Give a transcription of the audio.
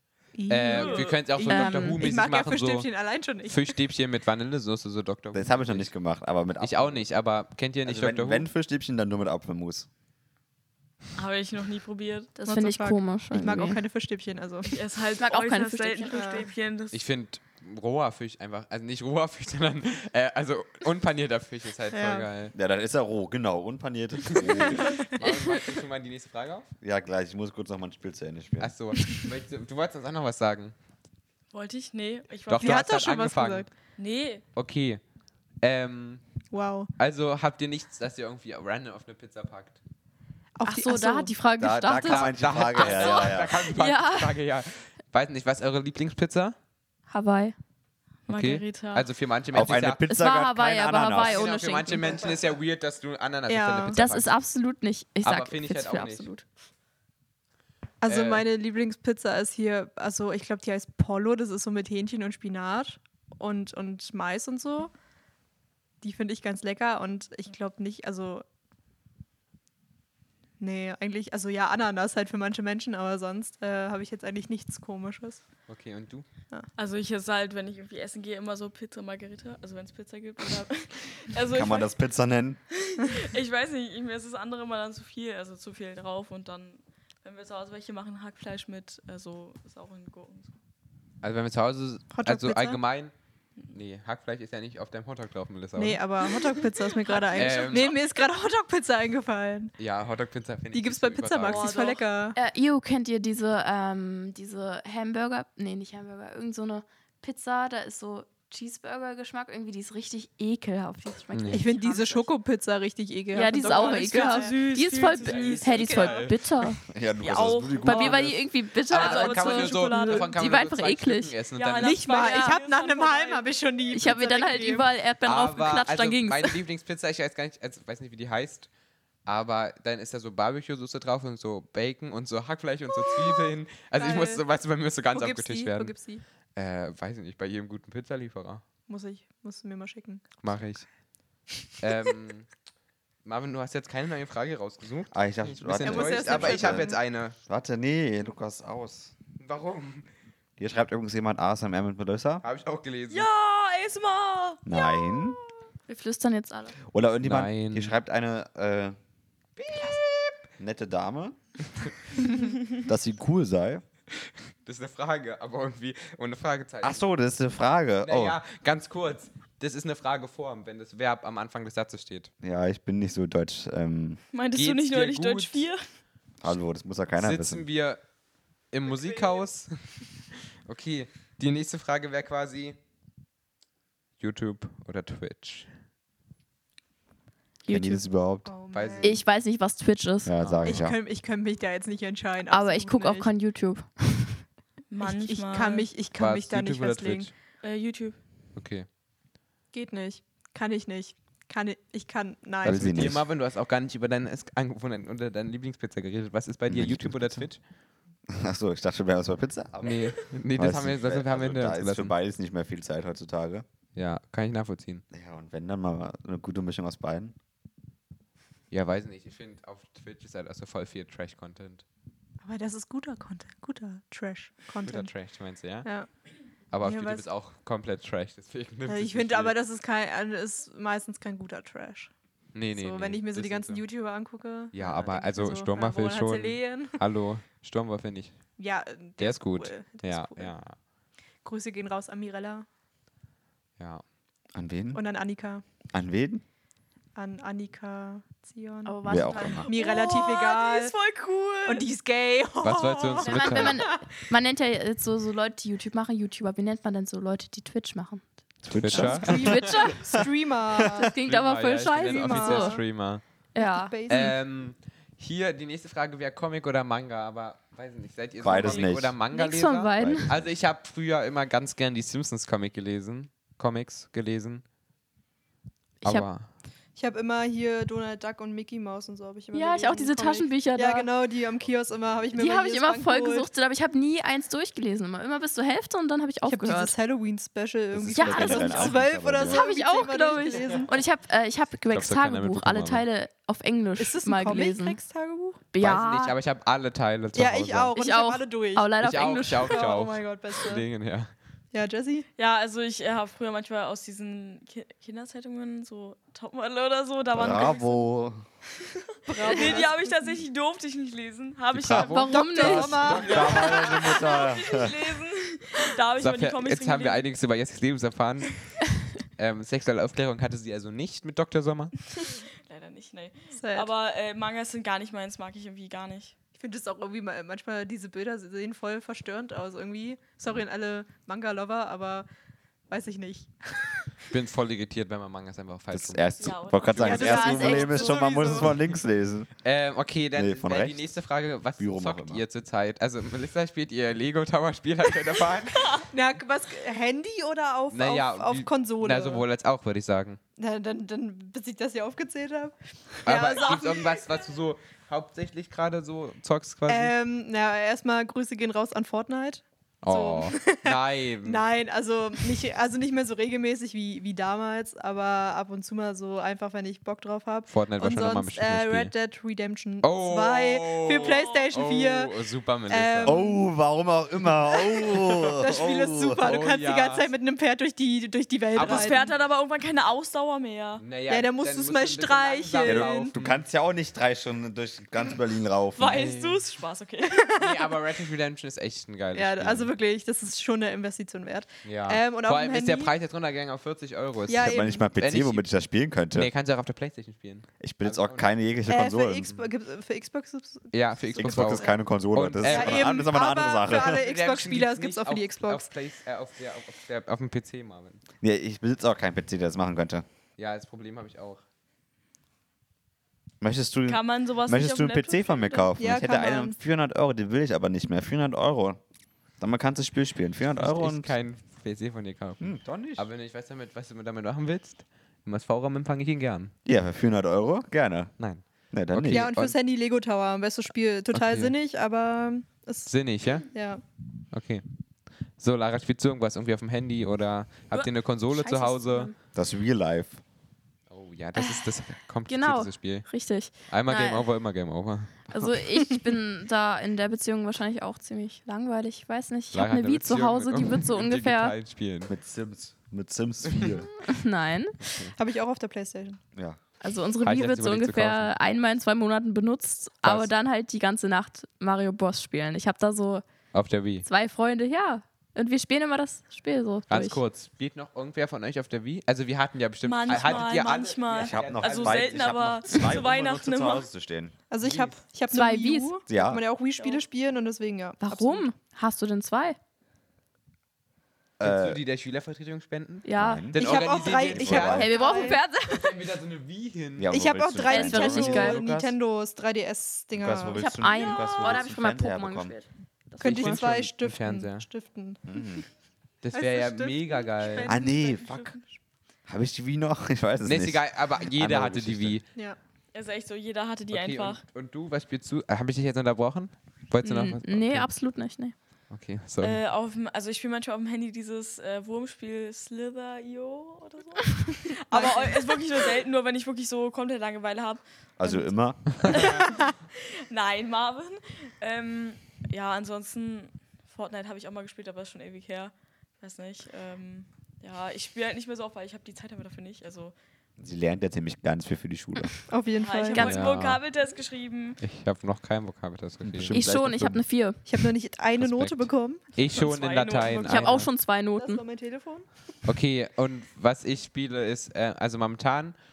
Äh, wir können es auch so Ähm, Dr. ich Who-mäßig mag ja machen, so Fischstäbchen allein schon nicht. Fischstäbchen mit Vanillesoße, so Dr. Who. Das habe ich noch nicht gemacht, aber mit Ich auch nicht, aber kennt ihr nicht Also wenn, Dr. wenn Who? Fischstäbchen, dann nur mit Apfelmus. Habe ich noch nie probiert. Das What finde the ich fuck? komisch. Ich mag auch irgendwie. keine Fischstäbchen, also. Ich esse halt Ich mag auch keine äußerst selten Fischstäbchen. Fischstäbchen. Das Ich finde roher Fisch einfach, also nicht roher Fisch, sondern äh, also unpanierter Fisch ist halt Ja. voll geil. Ja, dann ist er roh, genau, unpaniert. Marion, wolltest du schon mal die nächste Frage auf? ja, gleich, ich muss kurz noch mal ein Spiel zu Ende spielen. Achso, möchtest du, du wolltest uns auch noch was sagen. wollte ich? Nee, ich war Doch, Sie du hat hast doch grad schon was angefangen. gesagt. Nee, Okay. Ähm, Wow. also habt ihr nichts, dass ihr irgendwie random auf eine Pizza packt? Auf Ach die- so, da hat die Frage Da, da gestartet. kam eigentlich die Frage her, ja, ja. Da kam die Frage, Ja. Frage ja. Weiß nicht, was ist eure Lieblingspizza? Hawaii. Margarita. Also für manche Auf Menschen ist eine ja, Pizza Es war gehört Hawaii, kein aber Ananas. Hawaii oh, ohne genau, für manche Schinken. Menschen ist ja weird, dass du Ananas Ja. auf deine Pizza Das ist packst. absolut nicht. Ich Aber sag, finde ich Fitz halt auch für nicht. absolut. Also Äh. meine Lieblingspizza ist hier, also ich glaube, die heißt Pollo, das ist so mit Hähnchen und Spinat und, und Mais und so. Die finde ich ganz lecker und ich glaube nicht, also nee, eigentlich, also ja, Ananas halt für manche Menschen, aber sonst äh, habe ich jetzt eigentlich nichts Komisches. Okay, und du? Also ich esse halt, wenn ich irgendwie essen gehe, immer so Pizza Margarita. Also wenn es Pizza gibt. Oder also Kann ich man weiß, das Pizza nennen? Ich weiß nicht, ich- mir ist das andere mal dann zu viel, also zu viel drauf und dann, wenn wir zu Hause welche machen, Hackfleisch mit äh, so sauren Gurken. Also wenn wir zu Hause, Hotdog-Pizza? also allgemein, nee, Hackfleisch ist ja nicht auf deinem Hotdog drauf, Melissa. Nee, oder? aber Hotdog-Pizza ist mir gerade Ähm. eingefallen. Nee, mir ist gerade Hotdog-Pizza eingefallen. ja, Hotdog-Pizza finde ich. Die gibt es nicht so beim Pizzamarkt, überragend. die ist voll Boah, lecker. Äh, Io, kennt ihr diese, ähm, diese Hamburger? Nee, nicht Hamburger. Irgend so eine Pizza, da ist so Cheeseburger-Geschmack. Irgendwie, die ist richtig ekelhaft. Die schmeckt Nee. richtig Ich finde diese ranzig. Schokopizza richtig ekelhaft. Ja, die ist Und auch Doktor- ekelhaft. süß, die ist voll, viel zu bi- süß. Hä, die ist voll bitter. Ja, du hast Ja, das auch. Booty gut Bei mir war die gemacht. irgendwie bitter. Aber Also davon mit kann man so nur so, Schokolade. davon kann Die man war nur so einfach zwei eklig. Stücken Essen und Ja, dann Alter. Nicht mal. Ich Ja, habe nach ist einem vorbei. halben habe ich schon die. ich habe mir Pizza dann halt weggegeben. überall Erdbeeren draufgeklatscht, also dann ging's. Meine Lieblingspizza, ich weiß gar nicht, also weiß nicht, wie die heißt, aber dann ist da so Barbecue-Soße drauf und so Bacon und so Hackfleisch und so Zwiebeln. Also ich geil. muss, so- weißt du, bei mir muss so ganz Wo gibt's abgetischt die? Wo werden. gibt's die? Äh, weiß ich nicht, bei jedem guten Pizzalieferer. Muss ich, musst du mir mal schicken. Mache ich. ähm, Marvin, du hast jetzt keine neue Frage rausgesucht. Ah, ich dachte, Ich bin ein warte, bisschen Er muss enttäuscht, erst aber ich abschätzen. habe jetzt eine. warte, nee, Lukas, aus. Warum? Hier schreibt übrigens jemand ASMR mit Melissa. Habe ich auch gelesen. Ja, erstmal! Nein. Wir flüstern jetzt alle. Oder irgendjemand, Nein. hier schreibt eine äh, nette Dame, dass sie cool sei. Das ist eine Frage, aber irgendwie ohne Fragezeichen. Ach so, das ist eine Frage. Oh. Naja, ganz kurz. Das ist eine Frageform, wenn das Verb am Anfang des Satzes steht. Oh, Ja, ich bin nicht so deutsch. Ähm, Meintest du Geht's nicht dir neulich gut? Deutsch 4? hallo, das muss ja keiner Sitzen wissen. wir im Musikhaus? Okay, die nächste Frage wäre quasi YouTube oder Twitch. Kennen die YouTube. das überhaupt? Oh Weiß ich. Ich weiß nicht, was Twitch ist, Ja, sage ich, Ich ja. kann, ich kann mich da jetzt nicht entscheiden. aber ich absolut gucke auch nicht. kein YouTube. Manchmal. Ich, ich kann mich, ich kann Was, mich da nicht YouTube oder festlegen. Twitch? Äh, YouTube. Okay. Geht nicht. Kann ich nicht. Kann ich, ich kann, nein. Weil sie Dir, nicht. Marvin, du hast auch gar nicht über deine Es- Angewohnheiten oder deine Lieblingspizza geredet. Was ist bei dir, Meine YouTube oder Twitch? Ach so, ich dachte, wir haben es bei Pizza. Aber Nee, nee das weiß haben wir, nicht, das haben wir also, hinter Da uns ist für gelassen. beides nicht mehr viel Zeit heutzutage. Ja, kann ich nachvollziehen. Ja, und wenn dann mal eine gute Mischung aus beiden. Ja, weiß nicht. Ich finde, auf Twitch ist halt also voll viel Trash-Content. Aber das ist guter Content, guter Guter Trash-Content. Trash, meinst du, ja? Ja. Aber auf Ja, YouTube weiß- ist auch komplett Trash, deswegen nimmt Ja, sich Ich nicht finde aber, viel. das ist kein, also ist meistens kein guter Trash. nee, nee, so, nee, wenn ich mir so das die ist ganzen YouTuber angucke. Ja, dann aber denk ich mir also Sturmwaffe woran ist hat's schon- gelegen? Hallo, Sturmwolf finde ich. Ja, äh, der, Der ist gut. cool, der Ja, ist cool. ja, Grüße gehen raus an Mirella ja. An wen? und an Annika. An wen? An Annika Zion. Aber Wer auch mal. immer. Mir relativ oh, Die egal. ist voll cool. Und die ist gay. Was wollt ihr uns Wenn man, wenn mitteilen? man, man nennt ja jetzt so, so Leute, die YouTube machen, YouTuber. Wie nennt man denn so Leute, die Twitch machen? Twitcher? Twitcher? Streamer. Das klingt aber voll ja, ich bin scheiße. ein immer. offizieller So. Streamer. Ja. Ähm, hier, die nächste Frage wäre Comic oder Manga, aber weiß nicht, seid ihr so Beides Comic nicht. oder Manga Nix von Leser? beiden. Also ich habe früher immer ganz gern die Simpsons Comic gelesen, Comics gelesen. Ich hab- Aber Ich habe immer hier Donald Duck und Mickey Mouse und so. Hab ich immer Ja, ich auch gelesen, diese Comic. Taschenbücher da. Ja, genau, die am Kiosk immer habe ich mir Die bei habe ich jedes immer Mal voll geholt. gesuchtet, aber ich habe nie eins durchgelesen. Immer, immer bis zur Hälfte und dann habe ich Ich habe aufgehört. dieses Halloween-Special irgendwie ist Ja, von das ist 2012 oder so. Das habe ich auch, zehnmal glaube ich. durchgelesen. Und ich habe äh, ich hab Gregs da keiner Tagebuch, mitbekommen, alle aber- Teile auf Englisch Ist das ein mal Comic, gelesen. Gregs Tagebuch? Ja, weiß nicht, aber ich habe alle Teile zu Ja, Hause. ich auch. Und Ich ich habe auch. alle durch. aber leider Ich auf auch, Englisch. ich auch, ich Ja, auch. Oh mein Gott, beste. Deswegen, ja. Ja, Jessie? Ja, also ich äh, habe früher manchmal aus diesen Ki Kinderzeitungen so Topmodel oder so, da waren Bravo. Bravo. Nee, die habe ich tatsächlich, durfte ich nicht lesen. Habe Die ich Bravo. Warum Dr. nicht? Sommer. Da war deine Mutter. nicht lesen. Da habe ich So, mal die Comics jetzt haben wir gelesen. einiges über Jessicas Lebens erfahren. ähm, sexuelle Aufklärung hatte sie also nicht mit Dr. Sommer. Leider nicht, nee. Sad. Aber äh, Mangas sind gar nicht meins, mag ich irgendwie gar nicht. Ich finde es auch irgendwie mal, manchmal diese Bilder sehen voll verstörend aus irgendwie. Sorry an alle Manga-Lover, aber Weiß ich nicht. Ich bin voll irritiert, wenn man Mangas einfach falsch Das rum- erste, Ja, oder? wollte gerade sagen, Ja, das das erste war es Problem echt ist schon, man muss es sowieso. von links lesen. Ähm, okay, dann Nee, von wäre die rechts. nächste Frage, was Wie rum auch zockt immer. ihr zurzeit? Also Melissa spielt ihr Lego Tower Spiel, hat ihr erfahren? Na, was, Handy oder auf, Naja, auf, auf wie- Konsole? Na, sowohl als auch, würde ich sagen. Na, dann, dann, bis ich das hier aufgezählt habe. Aber so- gibt irgendwas, was du so hauptsächlich gerade so zockst quasi? Ähm, na, erstmal Grüße gehen raus an Fortnite. oh, nein. Nein, also nicht, also nicht mehr so regelmäßig wie, wie damals, aber ab und zu mal so einfach, wenn ich Bock drauf habe. Fortnite war Und schon nochmal ein sonst bestimmtes äh, Spiel. Red Dead Redemption Oh. 2 für PlayStation 4. Oh, super Melissa. Ähm, Oh, warum auch immer. Oh, Das Spiel oh. ist super. Du Oh kannst ja. die ganze Zeit mit einem Pferd durch die, durch die Welt Aber Das Reiten. Pferd hat aber irgendwann keine Ausdauer mehr. Naja, ja, dann musst du's musst mal ein bisschen langsam streicheln. Ja, du, laufen. du kannst ja auch nicht drei Stunden durch ganz Berlin raufen. Weißt du es? Spaß, okay. Nee, aber Red Dead Redemption ist echt ein geiles Ja, Spiel. also wirklich, das ist schon eine Investition wert. ja. ähm, und auf Vor allem dem ist der Handy- Preis jetzt runtergegangen auf 40 Euro. Ist Ja, ja, Ich habe nicht mal Wenn ich- PC, womit ich Also das spielen könnte. nee, kannst du auch auf der Playstation spielen. Ich besitze auch keine jegliche Äh, für, Konsole. Xbox, gibt's- für Xbox gibt's- Ja, für Xbox, Xbox ist auch. keine Konsole. Und, das äh, ist, Ja, aber eine an- eben, das ist aber eine andere aber für Sache. alle- Redemption Xbox-Spieler, gibt's es gibt's nicht auch für die Xbox. Auf, Play, äh, auf, der, auf, auf, der, auf dem PC, Marvin. Nee, ich besitze auch keinen PC, der das machen könnte. Ja, das Problem habe ich auch. Möchtest du, Kann man sowas möchtest du nicht auf einen dem Laptop PC von mir spielen? kaufen? Ja, ich hätte kann einen man. um 400 Euro, den will ich aber nicht mehr. 400 Euro. Dann kannst du das Spiel spielen. 400 Euro ich und... keinen PC von dir kaufen. Hm, doch nicht. Aber wenn ich weiß, damit, was du damit machen willst, im SV-Raum empfange ich ihn gern. Ja, für 400 Euro? Gerne. Nein. Ne, dann Okay. nicht. Ja, und fürs Handy Lego Tower. Bestes Spiel. Total Okay. sinnig, aber ist, Sinnig, ja? ja. Okay. So, Lara, spielst du irgendwas irgendwie auf dem Handy oder habt ihr eine Konsole Scheiße, zu Hause? Das Real Life. Oh ja, das ist das komplizierteste Genau. Spiel. Richtig. Einmal Nein. Game Over, immer Game Over. Also ich bin da in der Beziehung wahrscheinlich auch ziemlich langweilig. Ich weiß nicht. Ich habe Lara eine hat Wii zu Beziehung Hause, mit die wird so irgendwelchen ungefähr. digitalen Spielen. Mit Sims. Mit Sims 4. Nein. Habe ich auch auf der Playstation. ja. Also unsere Hab ich Wii letztens wird so überlegt zu ungefähr einmal in zwei Monaten benutzt, aber dann halt die ganze Nacht Mario Bros spielen. Ich habe da so Auf der Wii. zwei Freunde, ja. Und wir spielen immer das Spiel so. Ganz durch. kurz, spielt noch irgendwer von euch auf der Wii? Also wir hatten ja bestimmt... Manchmal, hattet ihr alle- manchmal. Ich Ich hab habe noch noch Also zwei- zwei, selten, ich hab noch aber zwei zu unbenutzte Weihnachten zu zu immer. Hause Hause zu stehen. Also ich habe ich hab Zwei eine Wii U. Wiis. Ja. Ja. Kann man ja auch Wii-Spiele spielen und deswegen ja. Warum? Hast du denn zwei? Kannst Äh, du die der Schülervertretung spenden? Ja. Nein. Dann Ich hab auch organisieren drei- wir ich den hab auch- Hey, wir brauchen einen Drei. Fernseher. Vorrat. Dann wieder so eine Wii hin. Ja, Ich wo habe auch willst du drei denn Das wäre richtig geil. Nintendo, Lukas? Nintendos, Lukas, wo 3DS-Dinger. willst Ich habe du denn- einen. Lukas, wo Oh, willst da du habe ich einen schon mal Fernseher Pokémon bekommen? gespielt. Das Könnte ich war- Stimmt, zwei stimmt. Im stiften. Fernseher. stiften. Das Weißt wäre du, ja Stiften, mega geil. Spenden. Ah, nee, fuck. Habe ich die Wii noch? Ich weiß es Nee, ist nicht. egal, aber jeder Andere hatte die Geschichte. Wii. Ja. Also echt so, jeder hatte die Okay, einfach. Und, und du, was spielst du? Habe ich dich jetzt unterbrochen? Wolltest du noch was? Hm. Nee, okay. absolut nicht. Nee. Okay, sorry. Äh, auf, dem- also ich spiele manchmal auf dem Handy dieses äh, Wurmspiel Slither.io oder so. Aber eu- ist wirklich nur selten, nur wenn ich wirklich so komplett Langeweile habe. Also immer. Nein, Marvin. Ähm, ja, ansonsten, Fortnite habe ich auch mal gespielt, aber ist schon ewig her. Ich weiß nicht. Ähm, ja, ich spiele halt nicht mehr so oft, weil ich habe die Zeit aber dafür nicht. Also, Sie lernt jetzt nämlich ganz viel für die Schule. Auf jeden ja, Ah, ich Fall. habe heute Ja. einen Vokabeltest geschrieben. ich habe noch kein Vokabeltest geschrieben. Bestimmt. Ich gleich schon, mit ich habe eine fünf. vier. Ich habe noch nicht eine Respekt. Note bekommen. Ich schon in zwei Latein. Noten. Ich habe eine. auch schon zwei Das Noten. war mein Telefon. Okay, und was ich spiele ist, äh, also momentan,